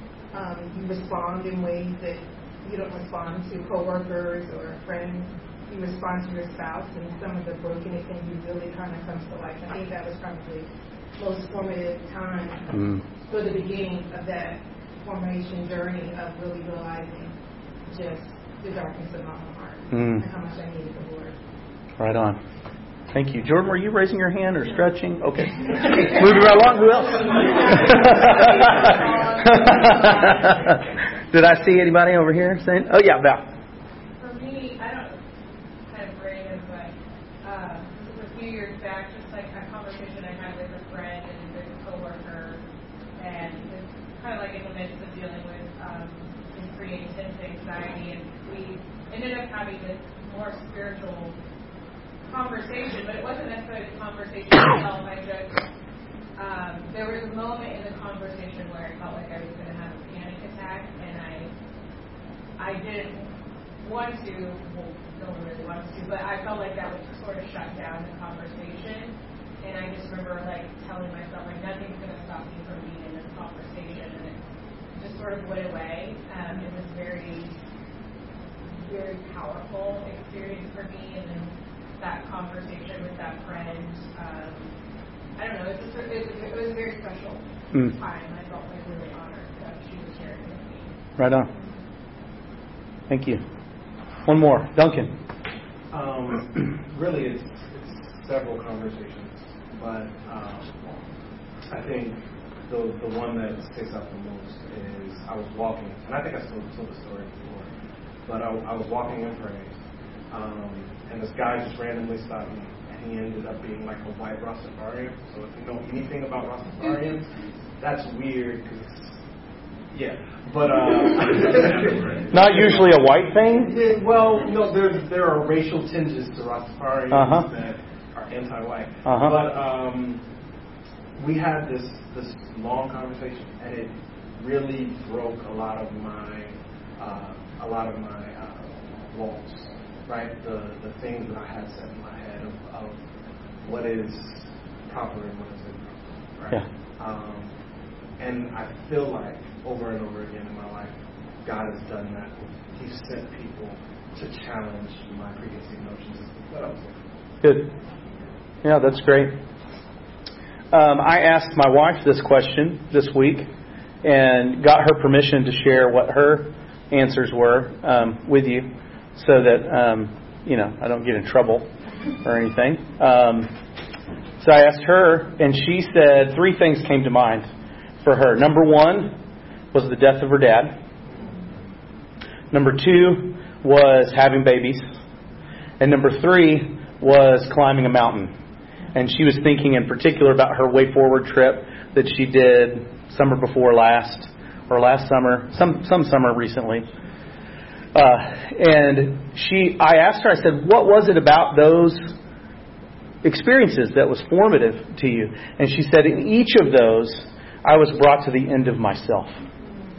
um, you respond in ways that you don't respond to coworkers or friends. You respond to your spouse and some of the brokenness in you really kind of comes to life. I think that was probably most formative time Mm. for the beginning of that formation journey of really realizing just the darkness of my own heart Mm. and how much I needed the Lord. Right on. Thank you. Jordan, were you raising your hand or stretching? Okay. Moving right along. Who else? Did I see anybody over here saying? Oh, yeah, Val. For me, I don't kind of random, but uh, this was a few years back, just like a conversation I had with a friend and with a coworker, and it's kind of like in the midst of dealing with um, some pretty intense anxiety, and we ended up having this more spiritual conversation, but it wasn't necessarily the conversation itself. I just um, there was a moment in the conversation where I felt like I was going to have a panic attack, and I I didn't want to, well, no one really wants to, but I felt like that would sort of shut down the conversation. And I just remember like telling myself like nothing's going to stop me from being in this conversation, and it just sort of went away. Um, it was very, very powerful experience for me, and then that conversation with that friend. Um, I don't know. It was, just, it, was, it was a very special Mm. time. I felt like really honored that she was sharing with me. Right on. Thank you. One more. Duncan. Um, really, it's, it's several conversations, but um, I think the the one that sticks out the most is I was walking, and I think I told, told the story before, but I, I was walking in praise, um, and this guy just randomly stopped me, and he ended up being like a white Rastafarian. So if you know anything about Rastafarians, that's weird because yeah, but uh, Not usually a white thing. yeah, well, no, there there are racial tinges to Rastafarians Uh-huh. that are anti-white. Uh-huh. But um, we had this this long conversation, and it really broke a lot of my uh, a lot of my uh, walls, right? The the things that I had set in my head of, of what is proper and what is improper, right? Yeah. Um, and I feel like over and over again in my life, God has done that. He's sent people to challenge my preconceived notions of what I was looking Good. Yeah, that's great. Um, I asked my wife this question this week and got her permission to share what her answers were um, with you so that, um, you know, I don't get in trouble or anything. Um, so I asked her, and she said three things came to mind for her. Number one was the death of her dad. Number two was having babies. And number three was climbing a mountain. And she was thinking in particular about her Way Forward trip that she did summer before last, or last summer, some, some summer recently. Uh, and she, I asked her, I said, what was it about those experiences that was formative to you? And she said, in each of those, I was brought to the end of myself.